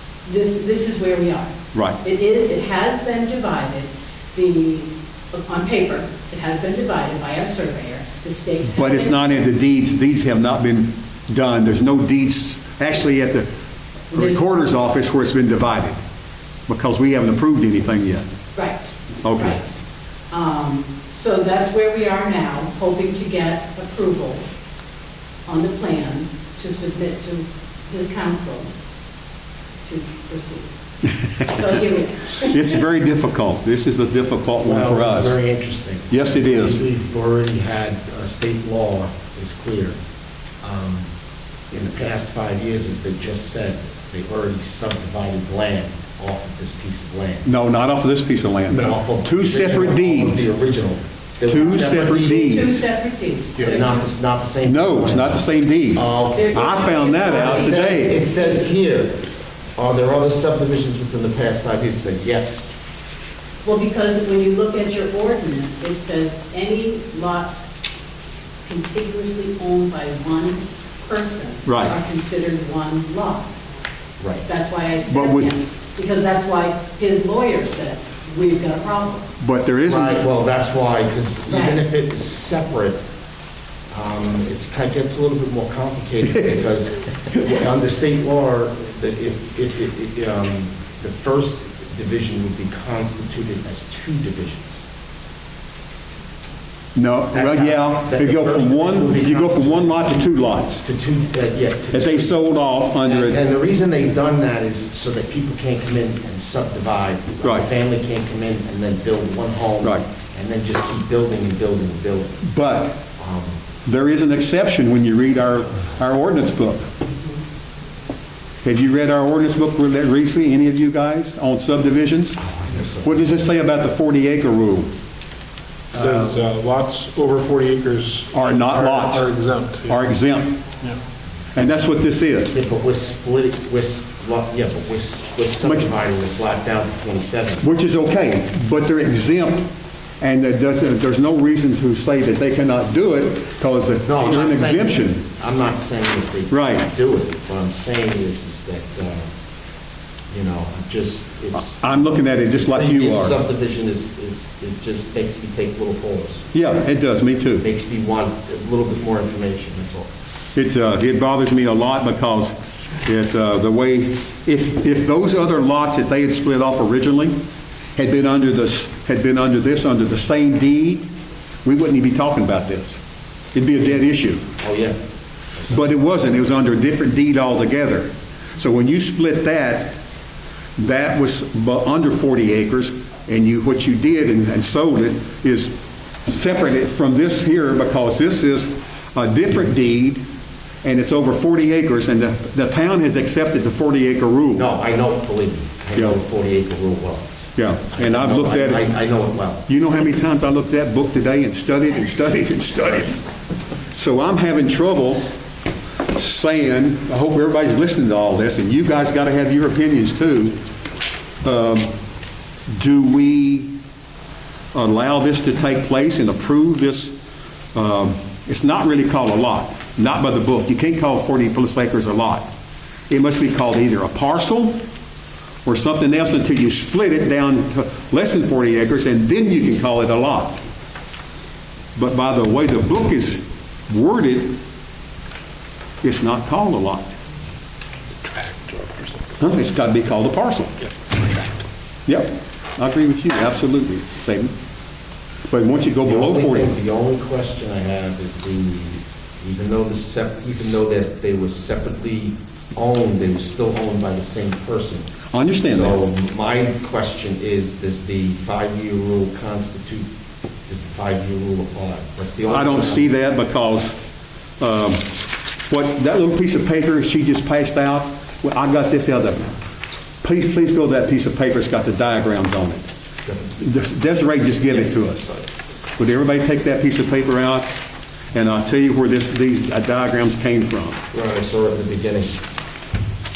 this, this is where we are. Right. It is, it has been divided, the, on paper, it has been divided by our surveyor. The stakes have But it's been- not in the deeds, deeds have not been done, there's no deeds, actually at the recorder's office where it's been divided, because we haven't approved anything yet. Right. Okay. right. Um, So that's where we are now, hoping to get approval on the plan to submit to his council to proceed. So here we are. It's very difficult, this is a difficult one for Well, us. Very interesting. Yes, it is. We've already had, uh, state law is clear. Um, In the past five years, as they just said, they've already subdivided land off of this piece of land. No, not off of this piece of land. Off of Two the separate original- off of deeds. The original. They're Two separate deeds. Two separate deeds. They're not, it's not the same. No, it's not the same deed. Oh, okay. I found that out It says- today. It says here, are there other subdivisions within the past five years? It said yes. Well, because when you look at your ordinance, it says any lots contiguously owned by one person Right. are considered one lot. Right. That's why I But said we- yes, because that's why his lawyer said, we've got a problem. But there Right, isn't, well, that's why, because Right. even if it is separate, um, it's, kind of gets a little bit more complicated because under state law, that if, if, if, if, um, the first division would be constituted as two divisions. no, well, yeah, you go from one, you go from one lot to two lots, To two, uh, yeah. to that they two. sold off under And and it. the reason they've done that is so that people can't come in and subdivide. A Right. Family can't come in and then build one home. Right. And then just keep building and building and building. But Um, there is an exception when you read our, our ordinance book. Have you read our ordinance book re- recently, any of you guys, on subdivisions? What does it say about the 40 acre rule? Says uh, lots over 40 acres. Are not lots. Are exempt. yeah. Are exempt. Yeah. And that's what this is. Yeah, but we're splitting, we're, s- lot- yeah, but we're s- we're subdividing this lot down to 27. Which is okay, but they're exempt, and that doesn't, there's no reason to say that they cannot do it, because they're No, I'm an not saying- exemption. I'm not saying that they Right. can't do it. What I'm saying is, is that, uh, you know, I'm just, it's. I'm looking at it just like you previous are. Subdivision is, is, it just makes me take little pause. Yeah, it does, me too. It Makes me want a little bit more information, that's all. It, uh, it bothers me a lot because it, uh, the way, if, if those other lots that they had split off originally had been under this, had been under this, under the same deed, we wouldn't even be talking about this. It'd be a dead issue. Oh, yeah. But it wasn't, it was under a different deed altogether. So when you split that, that was bu- under 40 acres, and you, what you did and and sold it is separate it from this here, because this is a different deed, and it's over 40 acres, and the, the town has accepted the 40-acre rule. No, I know, believe me, I know the Yeah. 40 acre rule well. Yeah, and I've looked at I- I I it, know it well. you know how many times I looked at that book today and studied and studied and studied? So I'm having trouble saying, I hope everybody's listening to all this, and you guys got to have your opinions too. Um, Do we allow this to take place and approve this? um, It's not really called a lot, not by the book. You can't call 40 plus acres a lot. It must be called either a parcel or something else until you split it down to less than 40 acres, and then you can call it a lot. But by the way the book is worded, it's not called a lot. Huh? It's got to be called a parcel. Yep, I agree with you, absolutely, Satan. But once you go The below only 40, thing- The only question I have is the, even though the sep, even though that they were separately owned, they were still owned by the same person. I understand So that. my question is, does the five-year rule constitute, does the five-year rule apply? That's the only. I don't question. see that because um, what, that little piece of paper she just passed out, well, I got this out of, please, please go to that piece of paper, it's got the diagrams on it. Des- Desiree just gave it to us. Would everybody take that piece of paper out? And I'll tell you where this, these diagrams came from. Right, I saw it at the beginning,